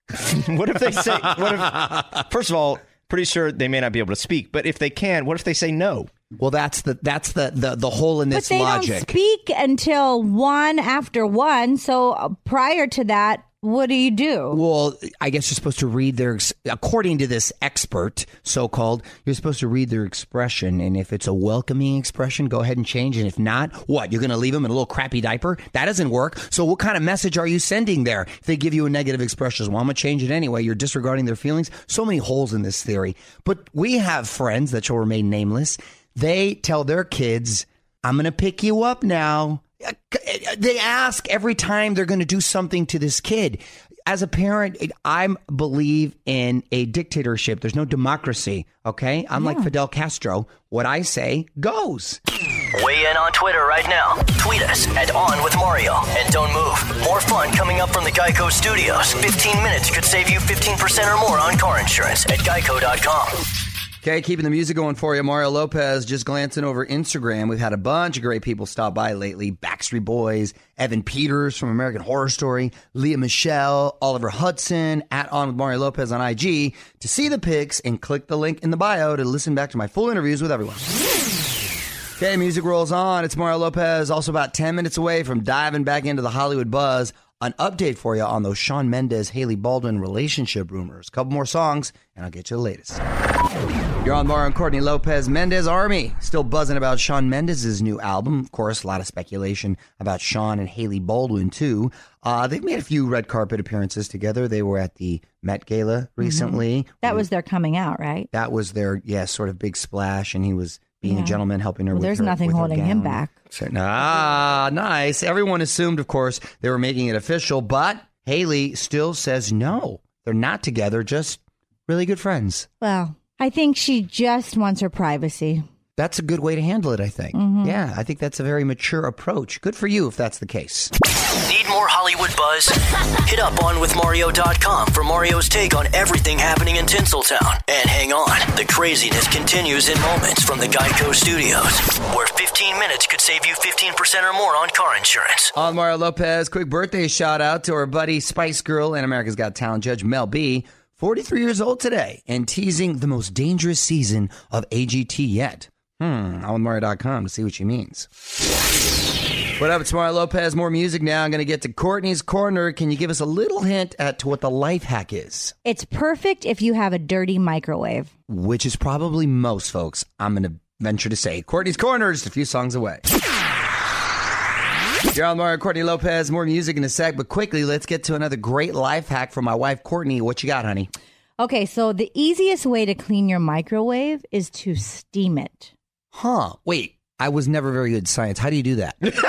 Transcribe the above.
what if they say? What if? First of all, pretty sure they may not be able to speak, but if they can, what if they say no? Well, that's the that's the the, the hole in But this they logic. don't speak until one after one. So uh, prior to that, what do you do? Well, I guess you're supposed to read their, according to this expert, so called, you're supposed to read their expression. And if it's a welcoming expression, go ahead and change. And if not, what? You're going to leave them in a little crappy diaper? That doesn't work. So what kind of message are you sending there? If they give you a negative expression, well, I'm going to change it anyway. You're disregarding their feelings. So many holes in this theory. But we have friends that shall remain nameless. They tell their kids, I'm going to pick you up now. They ask every time they're going to do something to this kid. As a parent, I believe in a dictatorship. There's no democracy. Okay, I'm like Fidel Castro. What I say goes. Weigh in on Twitter right now. Tweet us at On with Mario. And don't move. More fun coming up from the Geico Studios. 15 minutes could save you 15% or more on car insurance at geico.com. Okay, keeping the music going for you. Mario Lopez just glancing over Instagram. We've had a bunch of great people stop by lately. Backstreet Boys, Evan Peters from American Horror Story, Lea Michele, Oliver Hudson, at On with Mario Lopez on IG. To see the pics and click the link in the bio to listen back to my full interviews with everyone. Okay, music rolls on. It's Mario Lopez, also about 10 minutes away from diving back into the Hollywood buzz. An update for you on those Shawn Mendes, Hailey Baldwin relationship rumors. Couple more songs, and I'll get you the latest. You're on Mario and Courtney Lopez. Mendes Army still buzzing about Shawn Mendes's new album. Of course, a lot of speculation about Sean and Hailey Baldwin too. Uh, they've made a few red carpet appearances together. They were at the Met Gala recently. That was their coming out, right? That was their yeah sort of big splash, and he was being Yeah. a gentleman, helping her. Well, with there's her- nothing holding him back. So- ah, nice. Everyone assumed, of course, they were making it official, but Hailey still says no. They're not together, just really good friends. Well, I think she just wants her privacy. That's a good way to handle it, I think. Mhm. Yeah, I think that's a very mature approach. Good for you if that's the case. Need more Hollywood buzz? Hit up onwithmario.com for Mario's take on everything happening in Tinseltown. And hang on, the craziness continues in moments from the Geico Studios, where 15 minutes could save you 15% or more on car insurance. On Mario Lopez, quick birthday shout out to our buddy Spice Girl and America's Got Talent judge Mel B. 43 years old today and teasing the most dangerous season of AGT yet. Hmm, on Mario.com to see what she means. What up, it's Mario Lopez. More music now. I'm going to get to Courtney's Corner. Can you give us a little hint at to what the life hack is? It's perfect if you have a dirty microwave. Which is probably most folks, I'm going to venture to say. Courtney's Corner is just a few songs away. You're on Mario Courtney Lopez. More music in a sec, but quickly, let's get to another great life hack from my wife, Courtney. What you got, honey? Okay, so the easiest way to clean your microwave is to steam it. Huh. Wait, I was never very good at science. How do you do that?